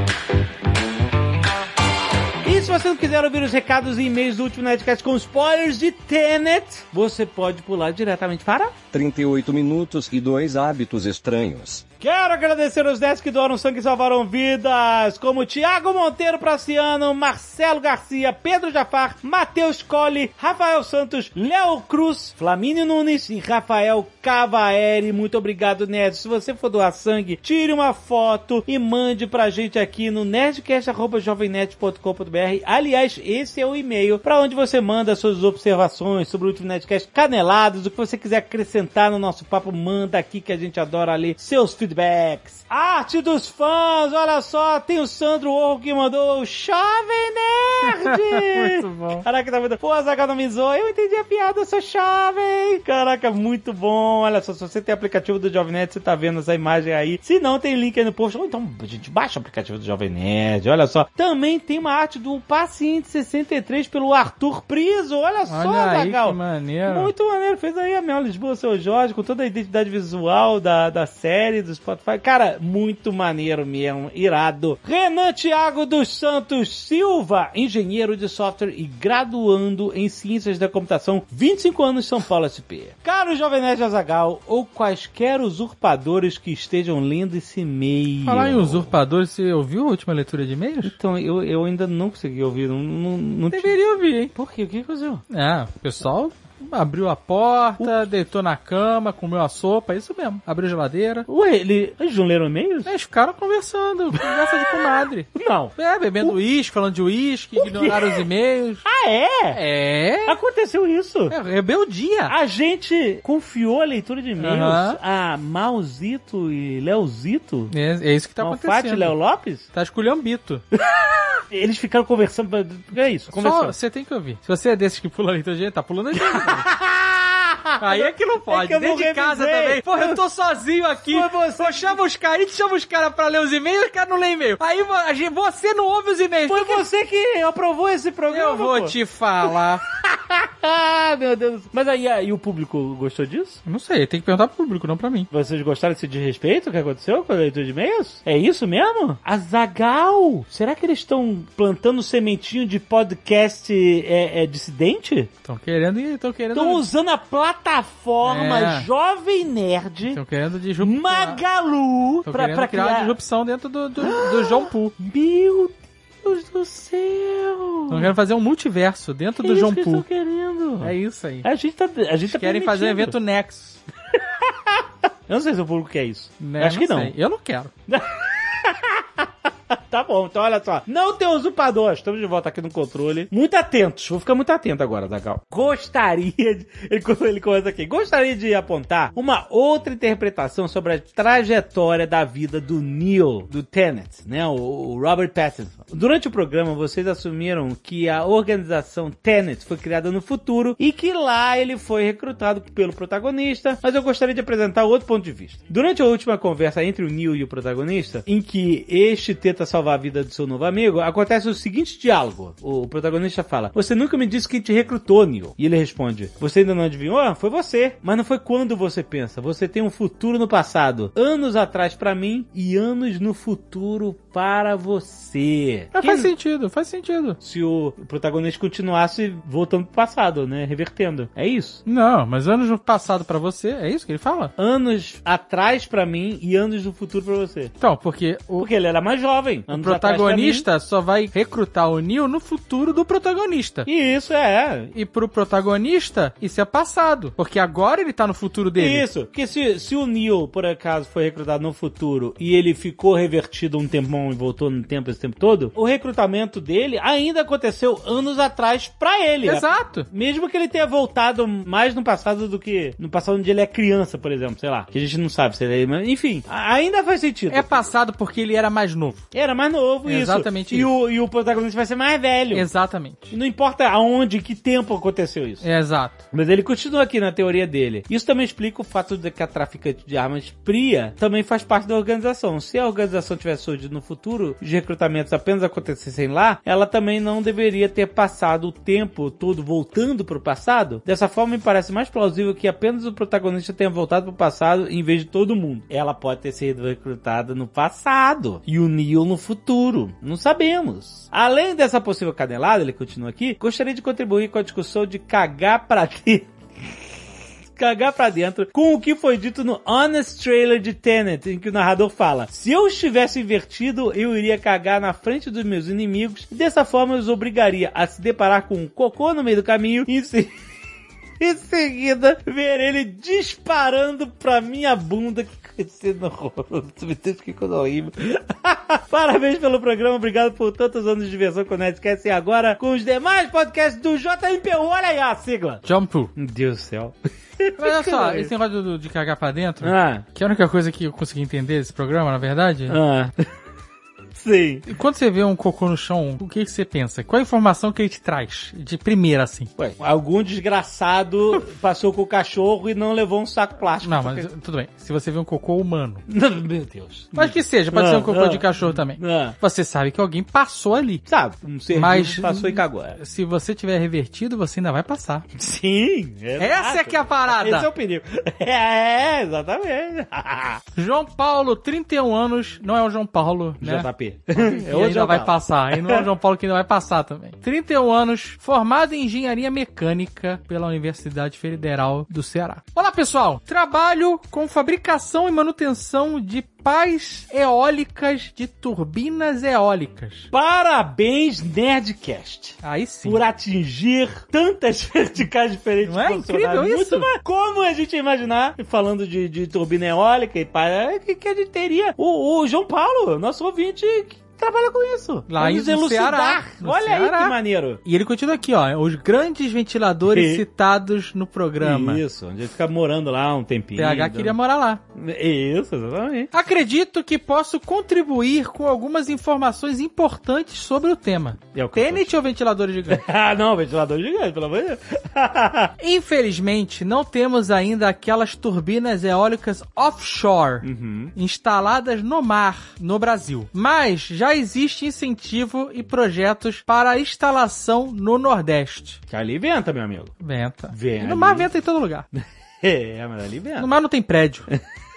E se você não quiser ouvir os recados e e-mails do último Nerdcast com spoilers de Tenet, você pode pular diretamente para... 38 minutos e dois hábitos estranhos. Quero agradecer aos 10 que doaram sangue e salvaram vidas, como Tiago Monteiro Praciano, Marcelo Garcia, Pedro Jafar, Matheus Colli, Rafael Santos, Léo Cruz, Flamínio Nunes e Rafael Cavaeri. Muito obrigado, Nerd. Se você for doar sangue, tire uma foto e mande pra gente aqui no nerdcast.jovemnet.com.br. Aliás, esse é o e-mail para onde você manda suas observações sobre o último Nerdcast, canelados, o que você quiser acrescentar no nosso papo, manda aqui que a gente adora ler seus feedbacks. Arte dos fãs, olha só, tem o Sandro Orro que mandou Jovem Nerd! muito bom. Caraca, tá muito... Pô, a Zaga não me zoou, eu entendi a piada, eu sou jovem! Caraca, muito bom. Olha só, se você tem aplicativo do Jovem Nerd, você tá vendo essa imagem aí. Se não, tem link aí no post. Ou então, gente, baixa o aplicativo do Jovem Nerd, olha só. Também tem uma arte do Paciente 63 pelo Arthur Priso, olha, só, Olha aí, Zagal. que maneiro. Muito maneiro. Fez aí a Mel Lisboa, seu Jorge, com toda a identidade visual da, da série, do Spotify. Cara, muito maneiro mesmo. Irado. Renan Thiago dos Santos Silva, engenheiro de software e graduando em ciências da computação, 25 anos, São Paulo SP. Caro Jovem Nerd Azagal, ou quaisquer usurpadores que estejam lendo esse e-mail. Falar em usurpadores, você ouviu a última leitura de e-mails? Então, eu, eu ainda não consegui ouvir. Não, não, não Deveria ouvir, hein? Por quê? O que aconteceu? É, o pessoal abriu a porta, deitou na cama, comeu a sopa, isso mesmo. Abriu a geladeira. Ué, ele... eles não leram e-mails? Eles ficaram conversando, conversa de comadre. Não. É, bebendo uísque, falando de uísque, ignoraram os e-mails. Ah, é? É. Aconteceu isso. É rebeldia. A gente confiou a leitura de e-mails Aham. a Mauzito e Leozito. É, é isso que tá Malfatti e acontecendo. Léo Lopes? Tá esculhambito. Eles ficaram conversando. pra- É isso, Só conversando. você tem que ouvir. Se você é desses que pula a leitura de e-mail, tá pulando a gente. Aí é que não pode. eu não Dentro de casa revisei. também. Porra, eu tô sozinho aqui. Foi você Eu chamo os caras, a gente chama os caras pra ler os e-mails, os caras não lêem e-mail. Aí vo- a gente- você não ouve os e-mails. Foi Então que- você que aprovou esse programa. Eu vou pô. te falar. Ah, meu Deus. Mas aí, aí o público gostou disso? Não sei, tem que perguntar pro público, não pra mim. Vocês gostaram desse desrespeito que aconteceu com a leitura de e-mails? É isso mesmo? Azagal! Será que eles estão plantando sementinho de podcast é, é, dissidente? Estão querendo e estão querendo. Estão usando a plataforma É. Então, Jovem Nerd, Estão querendo disrupção. Magalu, Estão pra, querendo pra criar, uma criar... disrupção dentro do, do, do João Poo. Meu Deus do Estão céu! querendo fazer um multiverso dentro É do isso João que eles estão Poo. querendo. É isso aí. A gente tá, a gente tá Querem fazer um permitindo. evento Nexus. Eu não sei se o público quer isso. Né? Acho que não. sei. Eu não quero. Tá bom, então olha só. Não tem usurpador, estamos de volta aqui no controle. Muito atentos, vou ficar muito atento agora, Zagal. Gostaria, de, ele, co- ele começa aqui, gostaria de apontar uma outra interpretação sobre a trajetória da vida do Neil, do Tenet, né, o, o Robert Pattinson. Durante o programa, vocês assumiram que a organização Tenet foi criada no futuro e que lá ele foi recrutado pelo protagonista, mas eu gostaria de apresentar outro ponto de vista. Durante a última conversa entre o Neil e o protagonista, em que este tenta salvar a vida do seu novo amigo, acontece o seguinte diálogo. O protagonista fala, você nunca me disse quem te recrutou, Neil. E ele responde, você ainda não adivinhou? Ah, Foi você. Mas não foi quando você pensa. Você tem um futuro no passado. Anos atrás pra mim e anos no futuro para você. Mas Quem- É, faz sentido, faz sentido. se o protagonista continuasse voltando pro passado, né? Revertendo. É isso. Não, mas anos no passado pra você, é isso que ele fala? Anos atrás pra mim e anos no futuro pra você. Então, porque o, Porque ele era mais jovem. o anos atrás pra protagonista só vai recrutar o Neil no futuro do protagonista. mim. E isso é. E pro protagonista, isso é passado. Porque agora ele tá no futuro dele. Isso, porque se, se o Neil, por acaso, foi recrutado no futuro e ele ficou revertido um tempão e voltou no tempo esse tempo todo, o recrutamento dele ainda aconteceu anos atrás pra ele. é Exato. Mesmo que ele tenha voltado mais no passado do que no passado onde ele é criança, por exemplo, sei lá. Que a gente não sabe se ele é. mas, Enfim, a- ainda faz sentido. É passado porque ele era mais novo. Era mais novo, isso. Exatamente E isso. o, e o protagonista vai ser mais velho. Exatamente. É, Não importa aonde, que tempo aconteceu isso. Exato. Mas ele continua aqui na teoria dele. Isso também explica o fato de que a traficante de armas Priya também faz parte da organização. Se a organização tivesse surgido no futuro, os recrutamentos apenas acontecessem lá, ela também não deveria ter passado o tempo todo voltando para o passado. Dessa forma, me parece mais plausível que apenas o protagonista tenha voltado para o passado em vez de todo mundo. Ela pode ter sido recrutada no passado e o Neil no futuro. Não sabemos. Além dessa possível canelada, ele continua aqui, gostaria de contribuir com a discussão de cagar pra dentro. cagar pra dentro com o que foi dito no Honest Trailer de Tenet, em que o narrador fala: Se eu estivesse invertido, eu iria cagar na frente dos meus inimigos e dessa forma eu os obrigaria a se deparar com um cocô no meio do caminho e se. Em seguida, ver ele disparando pra minha bunda. Que coisa horrorosa. Meu Deus, que coisa horrível. Parabéns pelo programa. Obrigado por tantos anos de diversão com o Nerdcast. E agora, com os demais podcasts do JMPU. Olha aí a sigla. Jump. Meu Deus do céu. Mas olha é só, esse negócio do- de cagar pra dentro, Ah. que é a única coisa que eu consegui entender desse programa, na verdade. Ah. Sim. Quando você vê um cocô no chão, o que, que você pensa? Qual a informação que ele te traz? De primeira, assim. Ué, algum desgraçado passou com o cachorro e não levou um saco plástico. Não, mas tudo bem. Se você vê um cocô humano. Meu Deus. Mas que seja, pode Ah, ser um cocô ah. de cachorro também. Ah. Você sabe que alguém passou ali. Sabe, um ser Mas- vivo passou e cagou. é. Se você tiver revertido, você ainda vai passar. Sim. é Essa é fato. que é a parada. Esse é o perigo. É, exatamente. João Paulo, 31 anos, não é o João Paulo, né? JP. É e ainda João vai Paulo. passar. E não é o João Paulo que ainda vai passar também. 31 anos, formado em Engenharia Mecânica pela Universidade Federal do Ceará. Olá, pessoal! Trabalho com fabricação e manutenção de pás eólicas de turbinas eólicas. Parabéns, Nerdcast. Aí sim. Por atingir tantas verticais diferentes. Não é funcionais. incrível Muito isso? mais. Como a gente ia imaginar, falando de, de turbina eólica e para que, que a gente teria? O, o João Paulo, nosso ouvinte, que trabalha com isso. Lá Vamos em- no elucidar. Ceará. No Olha aí Ceará. que maneiro. E ele continua aqui, ó. Os grandes ventiladores E- citados no programa. Isso, onde ele fica morando lá um tempinho. PH queria morar lá. Isso, exatamente. Acredito que posso contribuir com algumas informações importantes sobre o tema. É o que eu Tenet ou ventilador gigante? Ah, não, ventilador gigante, pelo amor de Deus. Infelizmente, não temos ainda aquelas turbinas eólicas offshore uhum. instaladas no mar no Brasil. Mas já existe incentivo e projetos para a instalação no Nordeste. Que ali venta, meu amigo. Venta. Vem E ali. no mar venta em todo lugar. É, mas ali venta. No mar não tem prédio.